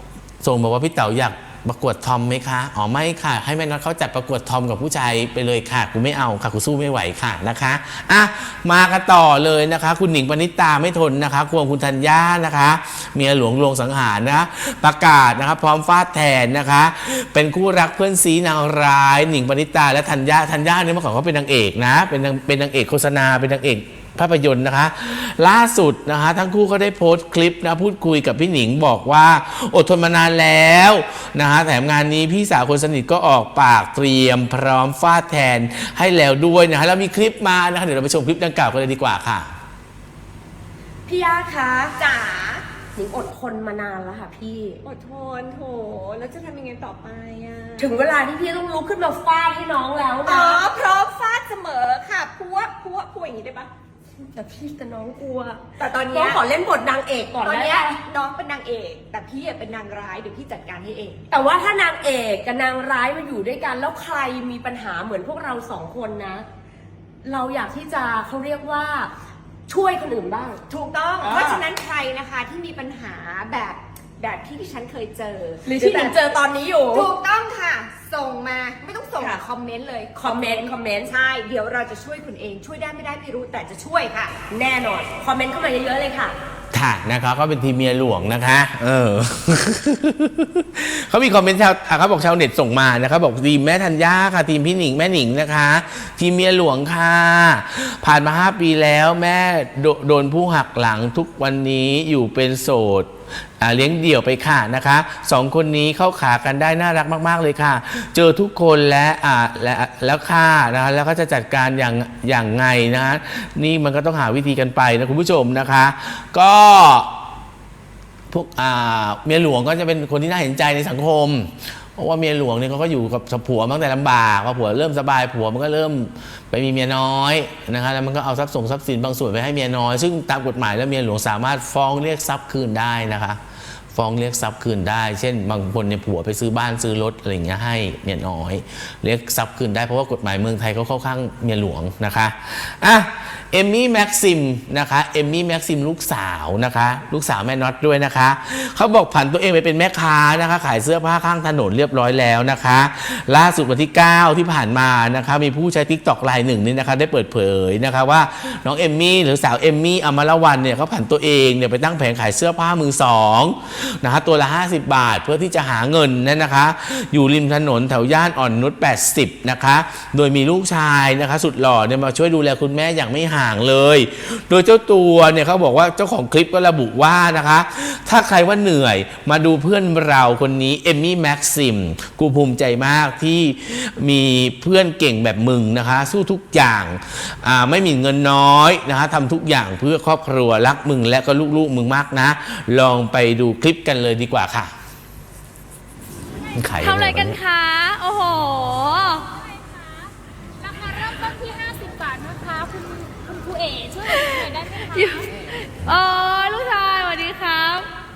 ส่งบอกว่าพี่เต๋าอยาก ประกวดทอมไหมคะ อ๋อไม่ค่ะ ให้แม่น็อตเขาจัดประกวดทอมกับผู้ชายไปเลยค่ะกูไม่เอาค่ะกูสู้ไม่ไหวค่ะนะคะอะมากันต่อเลยนะคะ คุณหนิงปณิตาไม่ทนนะคะควงคุณธัญญานะคะ เมียหลวงลวงสังหารนะประกาศนะคะพร้อมฟาดแทนนะคะ เป็นคู่รักเพื่อนซีนางร้าย หนิงปณิตาและธัญญาธัญญาเนี่ยเมื่อก่อนเขาเป็นนางเอกนะเป็นนางเป็นนางเอกโฆษณาเป็นนางเอก ภาพยนตร์นะคะ ล่าสุดนะคะ ทั้งคู่ก็ได้โพสต์คลิปนะพูดคุยกับพี่หนิงบอกว่า อดทนมานานแล้วนะคะแถมงานนี้พี่สาวคนสนิทก็ออกปากเตรียมพร้อมฟาดแทนให้แล้วด้วยนะคะแล้วมีคลิปมานะคะเดี๋ยวเราไปชมคลิปดังกล่าวกันเลยดีกว่าค่ะ พี่ย่าคะจ๋าหนิงอดทนมานานแล้วค่ะพี่ อดทนโถ แล้วจะทำยังไงต่อไปอะถึงเวลาที่พี่ต้องลุกขึ้นมาฟาดให้น้องแล้วอ๋นะ อพร้อมฟาดเสมอค่ะพัวพัวพัวอย่างนี้ได้ปะ แต่พี่กับน้องกลัวแต่ตอนน้เนี้อยงขอเล่นบทนางเอกก่อนตอนได้เนี้ยปะน้องเป็นนางเอก แต่พี่อะเป็นนางร้ายเดี๋ยวพี่จัดการให้เอง แต่ว่าถ้านางเอกกับนางร้ายมาอยู่ด้วยกัน แล้วใครมีปัญหาเหมือนพวกเราสองคนนะ เราอยากที่จะเขาเรียกว่าช่วยคนอื่นบ้าง ถูกต้อง อ่า เพราะฉะนั้นใครนะคะที่มีปัญหาแบบ แบบที่ดิฉันเคยเจอหรือที่หนิงเจอตอนนี้อยู่ ถูกต้องค่ะ ส่งมาไม่ต้องส่งค่ะ คอมเมนต์เลยคอมเมนต์คอมเมนต์ใช่เดี๋ยวเราจะช่วยคุณเองช่วยได้ไม่ได้ไม่รู้แต่จะช่วยค่ะ แน่นอน คอมเมนต์เข้ามาเยอะๆเลยค่ะ ค่ะนะคะก็เป็นทีมเมียหลวงนะคะ เออ เขามีคอมเมนต์ชาวอะเขาบอกชาวเน็ตส่งมานะคะบอกทีมแม่ธัญญาค่ะ ทีมพี่หนิงแม่หนิงนะคะ ทีมเมียหลวงค่ะ ผ่านมา5ปีแล้วแม่โดโดนผู้หักหลังทุกวันนี้อยู่เป็นโสดอ่า เลี้ยงเดี่ยวไปค่ะนะคะสองคนนี้เข้าขากันได้น่ารักมาก ๆ เลยค่ะ เจอทุกคนและอ่าและแล้วค่ะนะคะแล้วก็จะจัดการอย่างอย่างไงนะคะนี่มันก็ต้องหาวิธีกันไปนะคุณผู้ชมนะคะ ก็พวกอ่าเมียหลวงก็จะเป็นคนที่น่าเห็นใจในสังคมเพ ราะว่าเมียหลวงเนี่ยเขาก็อยู่กับผัวมาตั้งแต่ลำบากพอผัวเริ่มสบายผัวมันก็เริ่มไปมีเมียน้อยนะครับแล้วมันก็เอาทรัพย์ส่งทรัพย์สินบางส่วนไปให้เมียน้อย ซึ่งตามกฎหมายแล้วเมียหลวงสามารถฟ้องเรียกทรัพย์คืนได้นะคะ ฟ้องเรียกทรัพย์คืนได้ เช่น บางคนเนี่ยผัวไปซื้อบ้านซื้อรถอะไรอย่างเงี้ยให้เมียน้อย เรียกทรัพย์คืนได้เพราะว่ากฎหมายเมืองไทยเขาเข้าข้างเมียหลวงนะคะอะเอมมี่แม็กซิมนะคะเอมมี่แม็กซิมลูกสาวนะคะ ลูกสาวแม่น็อตด้วยนะคะเขาบอกผันตัวเองไปเป็นแม่ค้านะคะ ขายเสื้อผ้าข้างถนนเรียบร้อยแล้วนะคะ ล่าสุดวันที่ 9 ที่ผ่านมานะคะ มีผู้ใช้ทิกตอกรายหนึ่งนี่นะคะ ได้เปิดเผยนะคะว่าน้องเอมมี่หรือสาวเอมมี่อมรวันเนี่ยเขาผันตัวเองเนี่ยไปตั้งแผงขายเสื้อผ้ามือสองนะคะตัวละ 50 บาท เพื่อที่จะหาเงินนั่นนะคะ อยู่ริมถนนแถวย่านอ่อนนุช80 นะคะ โดยมีลูกชายนะคะ สุดหล่อเนี่ยมาช่วยดูแลคุณแม่อย่างไม่ห่างเลย โดยเจ้าตัวเนี่ยเขาบอกว่าเจ้าของคลิปก็ระบุว่านะคะ ถ้าใครว่าเหนื่อยมาดูเพื่อนเราคนนี้เอมมี่แม็กซิมกูภูมิใจมากที่มีเพื่อนเก่งแบบมึงนะคะ สู้ทุกอย่างาไม่มีเงินน้อยนะคะทำทุกอย่างเพื่อครอบครัวรักมึงและก็ลูกๆมึงมากนะ ลองไปดูคลิปกันเลยดีกว่าค่ะขายทำอะไรวกันคะ โอ้โห ราคาเริ่มต้นที่ 50 บาทนะคะ คุณคุณครูเอ๋ช่วยหน่อยได้ไหมคะเออลูกชายสวัสดีครับ